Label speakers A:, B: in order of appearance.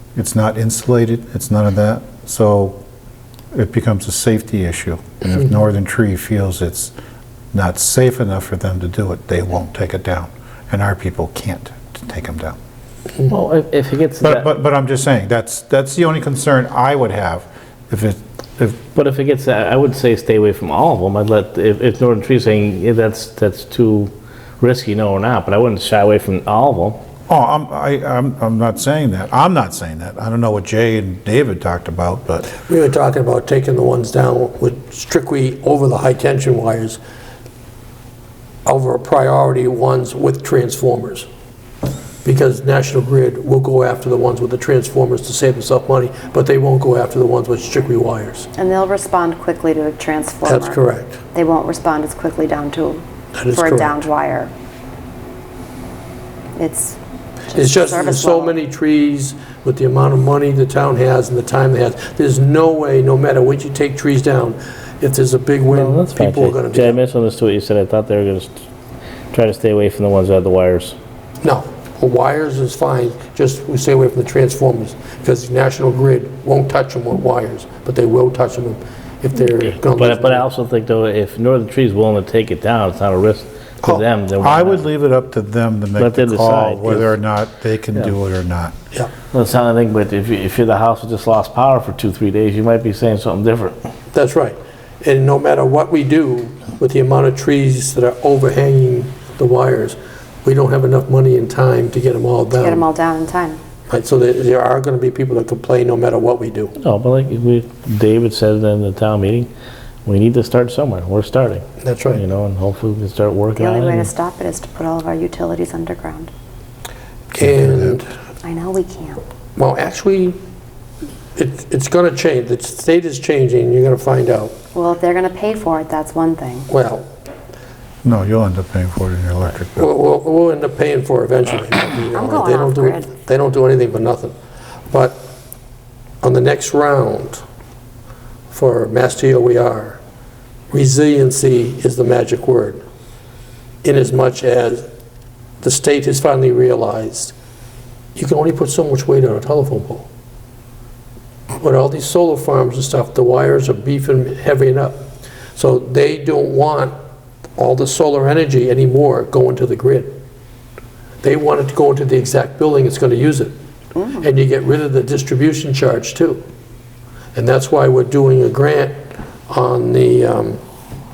A: it's not insulated, it's none of that, so it becomes a safety issue. And if Northern Tree feels it's not safe enough for them to do it, they won't take it down, and our people can't take them down.
B: Well, if, if it gets to
A: But,
B: that,
A: but, but I'm just saying, that's, that's the only concern I would have, if it, if,
B: but if it gets, to that, I would say stay away from all of them, I'd let, if, if Northern Tree's saying, yeah, that's, that's too risky, no, or not, but I wouldn't shy away from all of them.
A: oh, I'm, I, I'm, I'm not saying that, I'm not saying that, I don't know what Jay and David talked about, but,
C: We were talking about taking the ones down with strictly over the high-tension wires, over priority ones with transformers. Because National Grid will go after the ones with the transformers to save themselves money, but they won't go after the ones with strictly wires.
D: And they'll respond quickly to a transformer.
C: That's correct.
D: They won't respond as quickly down to,
C: That is
D: for a
C: correct.
D: downed wire. It's
C: It's just,
D: just
C: there's
D: service
C: so
D: level.
C: many trees with the amount of money the town has and the time they have. There's no way, no matter what you take trees down, if there's a big
B: Well,
C: wind,
B: that's fine,
C: people are
B: Jay.
C: gonna be.
B: Jay, I misunderstood what you said. I thought they were gonna st- try to stay away from the ones that have the wires.
C: No, the wires is fine, just we stay away from the transformers, because National Grid won't touch them with wires, but they will touch them if they're gonna lose
B: But, but I
C: money.
B: also think though, if Northern Tree's willing to take it down, it's not a risk to
C: Oh,
B: them. then why
A: I would
B: not?
A: leave it up to them to make
B: Let them
A: the call,
B: decide,
A: whether
B: yes.
A: or not they can do it or not.
C: Yeah,
B: Well, It's not anything, but if, you- if you're the house that just lost power for two, three days, you might be saying something different.
C: that's right. And no matter what we do with the amount of trees that are overhanging the wires, we don't have enough money and time to get them all down.
D: get them all down in time.
C: Right, so there- there are gonna be people that complain no matter what we do.
B: No, but like we, David said in the town meeting, we need to start somewhere. We're starting,
C: That's
B: you
C: right.
B: know, and hopefully we can start working
D: The
B: on it.
D: only way to
B: and-
D: stop it is to put all of our utilities underground.
C: And
D: I know we can't.
C: Well, actually, it- it's going to change. The state is changing, you're going to find out.
D: Well, if they're going to pay for it, that's one thing.
C: Well,
A: No, you'll end up paying for it in your electric bill.
C: we'll- we'll we'll end up paying for it eventually. you know,
D: I'm going
C: they don't
D: off
C: do-
D: grid.
C: They don't do anything for nothing. But on the next round for Mass DOER, resiliency is the magic word, inasmuch as the state has finally realized you can only put so much weight on a telephone pole. With all these solar farms and stuff, the wires are beefing, heavying up. So they don't want all the solar energy anymore going to the grid. They want it to go into the exact building that's going to use it. And you get rid of the distribution charge too. And that's why we're doing a grant on the um,